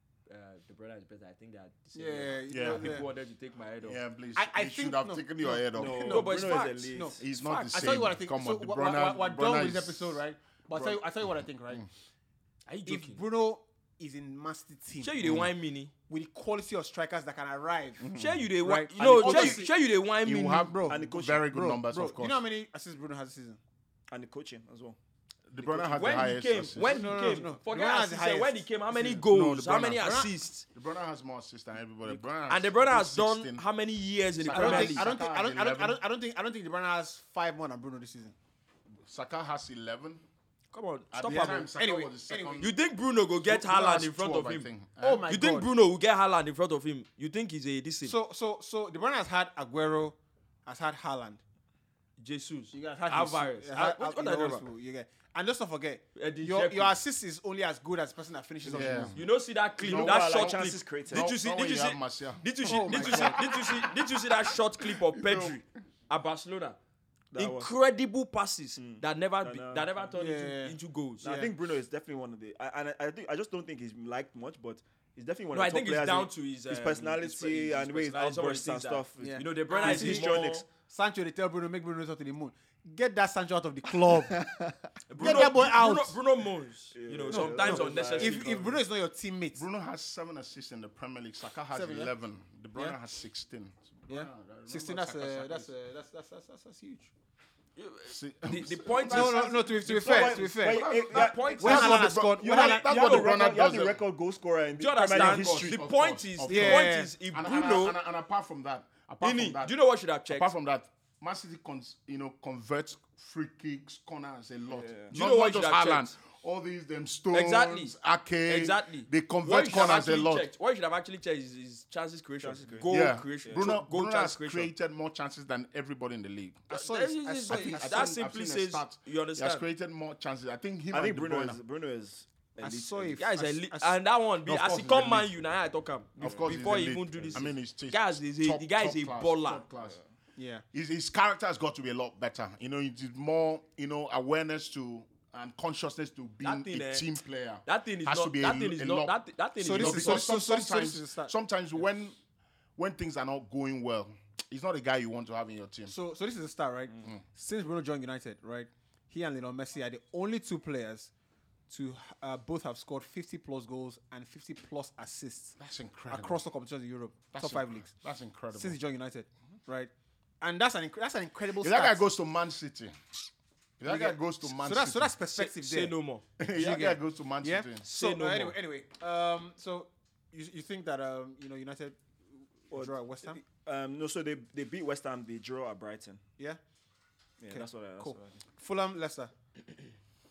Uh, the brother is better. I think that the same Yeah, level. yeah, Yeah. yeah. people wanted to take my head off. Yeah, please. I- I he think- should have no, taken your head off. No, No, but it's Bruno facts. is elite. No. He's not the same. I same. tell you what I think. Come so on, the what, Bruyne- what, what the done with this episode, right? But I tell you, I tell you what I think, right? Are you If? Bruno is in master team Share you the wine mini. with the quality of strikers that can arrive, Share you the Right. wine. And No, the share you, share you the wine mini. will have bro, And the coaching. very good bro, numbers, bro, of course. you know how many assists Bruno has this season? and the coaching as well. De Bruyne has the when he highest came, assists. when No, he no, came, no. forget Bruno has the assists, eh, when he came, how many goals, De how many Bruno- assists, De Bruyne has more assists than everybody. De Bruyne and the Bruyne I has think done how many years in the I Premier League? I don't think I don't, I don't, I don't think I don't think De Bruyne has five more than Bruno this season. Saka has 11. Come on, At stop the time, him. Saka Anyway, was the second. anyway. You think Bruno go get Bruno Haaland has in front 12, of I him? think. Oh my You god! think Bruno will get Haaland in front of him? You think he's a this thing? So so so the Bruyne has had Aguero, has had Haaland. Jesus, You guys had Alvarez. Jesus, Al- had- what, what you are know they those you get- And just don't forget, Eddie your, Dzeko. your assist is only as good as the person that finishes on Yeah. the You know, see that clip, know that what, like, short chances clip. created. Did you see? Not Did when you you see? Martial. Did you see? Oh Did you see? Did you see? Did you see that short clip of Pedri at Barcelona? That was- Incredible passes that never be, That that never turned Yeah. into, into goals. No, I think Bruno is definitely one of the. I, and I, I think I just don't think he's liked much, but he's definitely one No, of I the top think it's players. down in- to his, his um, personality his- his and way his personality, some of the outbursts and things that- stuff. Yeah. You know, De Bruyne is his more. Sancho, they tell Bruno, make Bruno to the moon. Get that Sancho out of the club. Bruno, Get that boy out. Bruno, Bruno moans. You know, sometimes no, unnecessary. if, if Bruno is not your teammate, Bruno has seven assists in the Premier League. Saka has Seven, yeah? eleven. De Bruyne Yeah. has sixteen. Yeah, Bruno, I remember 16, that's, Saka, uh, that's, is- uh, that's, that's, that's, that's, that's huge. See- the, the point No, is, no, no, to be, to be fair, to be fair. when- That- eh, point When is- Haaland has scored, you when have, Haaland- you that's what the De Bruyne record, you have the record goal scorer in the Premier history. The point is, of the point is, if and, and, Bruno, and, and, apart from that, apart from that, do you know what should have checked? apart from that, Man City cons, you know converts free kicks, corners a lot. Do you Not, know what not just should have Haaland. Checked? All these them stones, Exactly. arcade, Exactly. They What convert you should have corners a actually lot. checked- What you should have actually checked is, is chances creation, Chances creation. goal yeah, creation, Bruno, goal Bruno chance has creation. created more chances than everybody in the league. I saw That his, I is- saw I his- think I saw that simply I've seen a says stat. you He has created more chances. I think him I think and Bruno is Bruno is. I saw it. Guys, I- elite, I s- and that one, be, Of as course he he's come man, you now I talk him Of course, before he even do this. I mean, he's he's guys, he's a, top- the guy is top a class, baller. top class. yeah. His, his character has got to be a lot better. You know, it is more, you know, awareness to and consciousness to being thing, a eh, team player. That thing is has not. to be that a, thing is a not. lot. That, thi- that thing So is this not is- because so- because so- so this sometimes, is the start. sometimes when when things are not going well, he's not a guy you want to have in your team. So, so this is the start, right? Mm. Since Bruno joined United, right? He and Lionel Messi are the only two players to uh, both have scored 50 plus goals and 50 plus assists That's incredible. across the competitions in Europe, That's top five inc- leagues That's incredible. since he joined United, right? And that's an inc- that's an incredible. if that guy goes to Man City, if that guy goes to Man so that's so that's perspective say there. no more. you that guy goes to Man Yeah. City. So Say no uh, more. anyway, anyway, um, so you, you think that um, you know United will draw at West Ham? Um, no, so they they beat West Ham. They draw at Brighton. Yeah. Yeah, Okay, that's what I. That's cool. what I think. Fulham, Leicester.